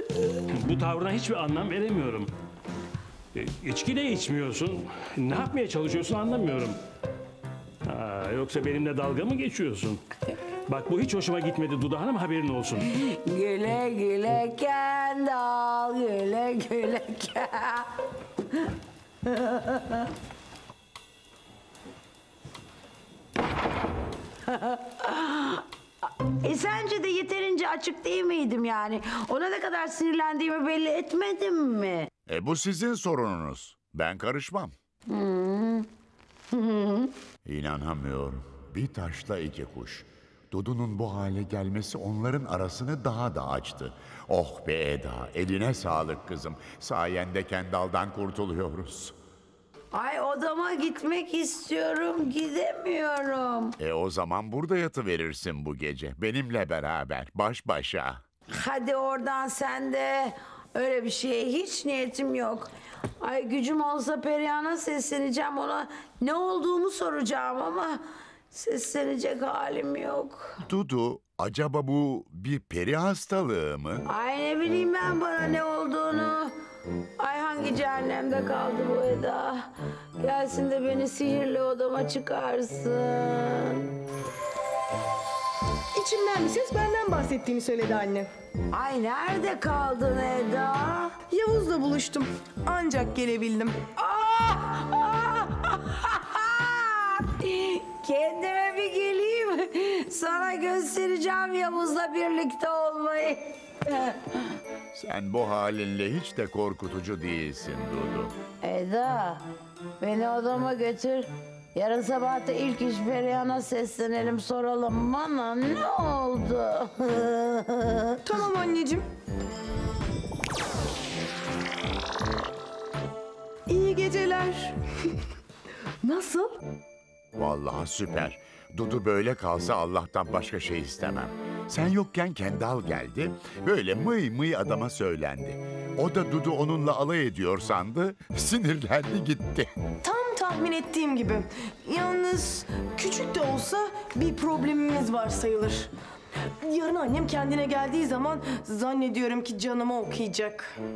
Bu tavrına hiçbir anlam veremiyorum. E, içki de içmiyorsun. Ne yapmaya çalışıyorsun anlamıyorum. Ha, yoksa benimle dalga mı geçiyorsun? Bak bu hiç hoşuma gitmedi Duda Hanım haberin olsun. Güle güle Kendal, güle güle Kendal. E sence de yeterince açık değil miydim yani? Ona ne kadar sinirlendiğimi belli etmedim mi? E bu sizin sorununuz. Ben karışmam. İnanamıyorum. Bir taşla iki kuş. Dudu'nun bu hale gelmesi onların arasını daha da açtı. Oh be Eda, eline sağlık kızım. Sayende Kendal'dan kurtuluyoruz. Ay odama gitmek istiyorum, gidemiyorum. E o zaman burada yatıverirsin bu gece. Benimle beraber, baş başa. Hadi oradan sen de. Öyle bir şeye hiç niyetim yok. Ay gücüm olsa Perihan'a sesleneceğim ona ne olduğumu soracağım ama Seslenecek halim yok. Dudu, acaba bu bir peri hastalığı mı? Ay ne bileyim ben bana ne olduğunu. Ay hangi cehennemde kaldı bu Eda? Gelsin de beni sihirli odama çıkarsın. İçimden bir ses benden bahsettiğini söyledi anne. Ay nerede kaldın Eda? Yavuz'la buluştum. Ancak gelebildim. Ah! Ah! Kendime bir geleyim. Sana göstereceğim Yavuz'la birlikte olmayı. Sen bu halinle hiç de korkutucu değilsin Dudu. Eda, beni odama götür. Yarın sabah da ilk iş Perihan'a seslenelim soralım bana ne oldu? Tamam anneciğim. İyi geceler. Nasıl? Vallahi süper. Dudu böyle kalsa Allah'tan başka şey istemem. Sen yokken Kendal geldi. Böyle mıy mıy adama söylendi. O da Dudu onunla alay ediyor sandı. Sinirlendi gitti. Tam tahmin ettiğim gibi. Yalnız küçük de olsa bir problemimiz var sayılır. Yarın annem kendine geldiği zaman zannediyorum ki canımı okuyacak.